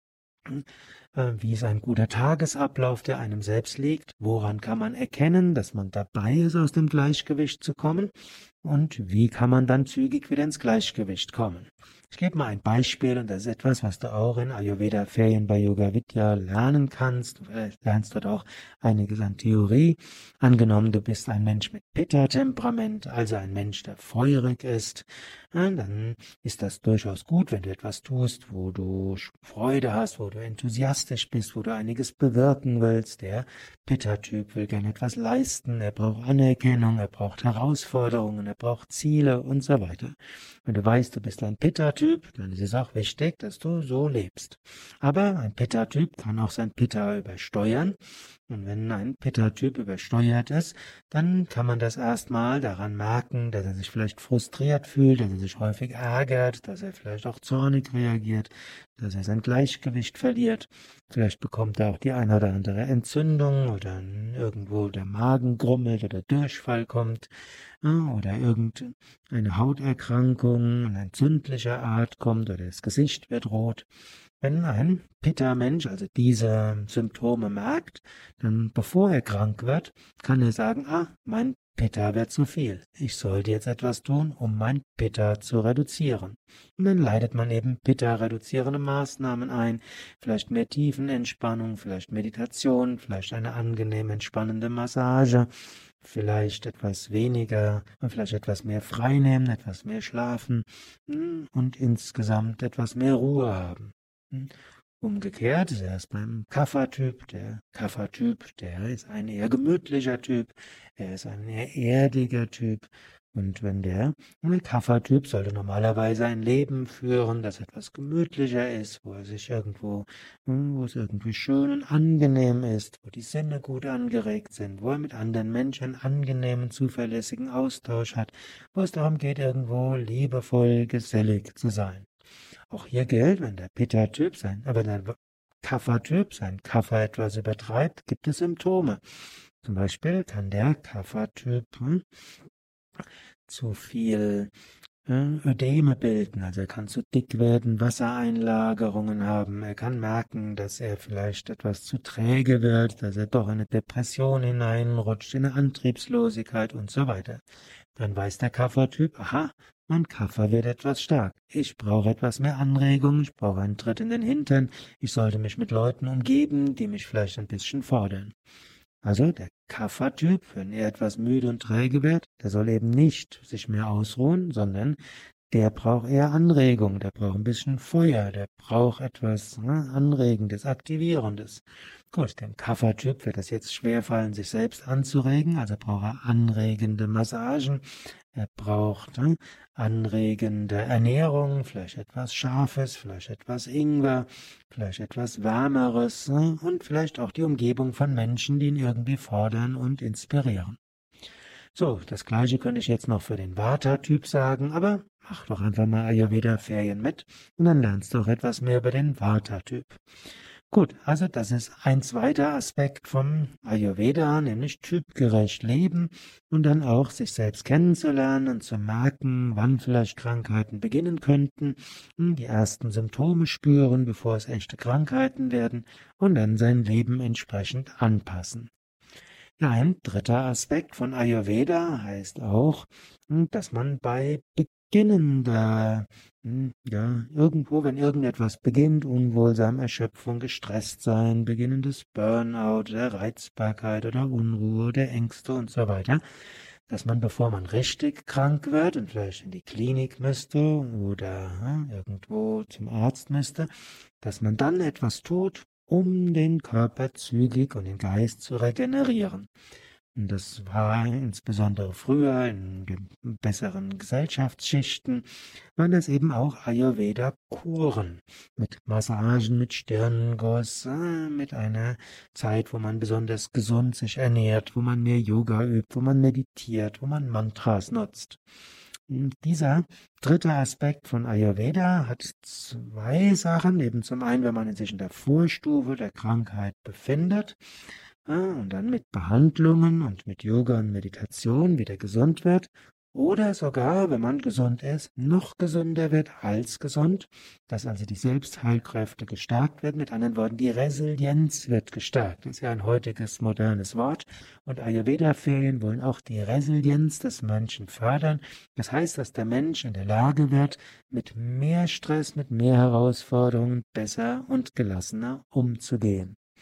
wie ist ein guter Tagesablauf, der einem selbst liegt? Woran kann man erkennen, dass man dabei ist, aus dem Gleichgewicht zu kommen? Und wie kann man dann zügig wieder ins Gleichgewicht kommen? Ich gebe mal ein Beispiel und das ist etwas, was du auch in Ayurveda Ferien bei Yoga Vidya lernen kannst. Du lernst dort auch einiges an Theorie. Angenommen, du bist ein Mensch mit Pitta-Temperament, also ein Mensch, der feurig ist, dann ist das durchaus gut, wenn du etwas tust, wo du Freude hast, wo du enthusiastisch bist, wo du einiges bewirken willst. Der Pitta-Typ will gerne etwas leisten, er braucht Anerkennung, er braucht Herausforderungen, er braucht Ziele und so weiter. Wenn du weißt, du bist ein Pitta Pitta-Typ, dann ist es auch wichtig, dass du so lebst. Aber ein Pitta-Typ kann auch sein Pitta übersteuern. Und wenn ein Pitta-Typ übersteuert ist, dann kann man das erstmal daran merken, dass er sich vielleicht frustriert fühlt, dass er sich häufig ärgert, dass er vielleicht auch zornig reagiert, dass er sein Gleichgewicht verliert. Vielleicht bekommt er auch die eine oder andere Entzündung oder irgendwo der Magen grummelt oder Durchfall kommt oder irgendeine Hauterkrankung entzündlicher Art kommt oder das Gesicht wird rot. Wenn ein Pitta-Mensch also diese Symptome merkt, dann bevor er krank wird, kann er sagen, ah, mein Pitta wird zu viel. Ich sollte jetzt etwas tun, um mein Pitta zu reduzieren. Und dann leitet man eben Pitta-reduzierende Maßnahmen ein, vielleicht mehr Tiefenentspannung, vielleicht Meditation, vielleicht eine angenehm entspannende Massage, vielleicht etwas weniger, vielleicht etwas mehr freinehmen, etwas mehr schlafen hm, und insgesamt etwas mehr Ruhe haben. Umgekehrt ist erst beim Kaffertyp. Der Kaffertyp, der ist ein eher gemütlicher Typ. Er ist ein eher erdiger Typ. Und wenn der, der Kaffertyp sollte normalerweise ein Leben führen, das etwas gemütlicher ist, wo er sich irgendwo, hm, wo es irgendwie schön und angenehm ist, wo die Sinne gut angeregt sind, wo er mit anderen Menschen angenehmen, zuverlässigen Austausch hat, wo es darum geht, irgendwo liebevoll, gesellig zu sein. Auch hier gilt, wenn der Pitta-Typ sein, aber der Kapha-Typ sein Kapha etwas übertreibt, gibt es Symptome. Zum Beispiel kann der Kapha-Typ hm, zu viel äh, Ödeme bilden, also er kann zu dick werden, Wassereinlagerungen haben, er kann merken, dass er vielleicht etwas zu träge wird, dass er doch in eine Depression hineinrutscht, in eine Antriebslosigkeit und so weiter. Dann weiß der Kaffertyp, aha, mein Kaffer wird etwas stark. Ich brauche etwas mehr Anregung, ich brauche einen Tritt in den Hintern. Ich sollte mich mit Leuten umgeben, die mich vielleicht ein bisschen fordern. Also der Kaffertyp, wenn er etwas müde und träge wird, der soll eben nicht sich mehr ausruhen, sondern der braucht eher Anregung, der braucht ein bisschen Feuer, der braucht etwas ne, Anregendes, Aktivierendes. Gut, dem Kaffertyp wird es jetzt schwerfallen, sich selbst anzuregen, also braucht er anregende Massagen, er braucht ne, anregende Ernährung, vielleicht etwas Scharfes, vielleicht etwas Ingwer, vielleicht etwas Wärmeres ne, und vielleicht auch die Umgebung von Menschen, die ihn irgendwie fordern und inspirieren. So, das gleiche könnte ich jetzt noch für den Vata-Typ sagen, aber mach doch einfach mal Ayurveda-Ferien mit und dann lernst du auch etwas mehr über den Vata-Typ. Gut, also das ist ein zweiter Aspekt vom Ayurveda, nämlich typgerecht leben und dann auch sich selbst kennenzulernen und zu merken, wann vielleicht Krankheiten beginnen könnten, hm, die ersten Symptome spüren, bevor es echte Krankheiten werden und dann sein Leben entsprechend anpassen. Ein dritter Aspekt von Ayurveda heißt auch, hm, dass man bei beginnender, hm, ja, irgendwo, wenn irgendetwas beginnt, Unwohlsein, Erschöpfung, gestresst sein, beginnendes Burnout, der Reizbarkeit oder Unruhe, der Ängste und so weiter, dass man, bevor man richtig krank wird und vielleicht in die Klinik müsste oder ja, irgendwo zum Arzt müsste, dass man dann etwas tut, um den Körper zügig und den Geist zu regenerieren. Und das war insbesondere früher in besseren Gesellschaftsschichten, waren das eben auch Ayurveda-Kuren mit Massagen, mit Stirnguss, äh, mit einer Zeit, wo man besonders gesund sich ernährt, wo man mehr Yoga übt, wo man meditiert, wo man Mantras nutzt. Dieser dritte Aspekt von Ayurveda hat zwei Sachen. Eben zum einen, wenn man sich in der Vorstufe der Krankheit befindet und dann mit Behandlungen und mit Yoga und Meditation wieder gesund wird oder sogar, wenn man gesund ist, noch gesünder wird als gesund, dass also die Selbstheilkräfte gestärkt werden. Mit anderen Worten, die Resilienz wird gestärkt. Das ist ja ein heutiges modernes Wort. Und Ayurveda-Ferien wollen auch die Resilienz des Menschen fördern. Das heißt, dass der Mensch in der Lage wird, mit mehr Stress, mit mehr Herausforderungen besser und gelassener umzugehen.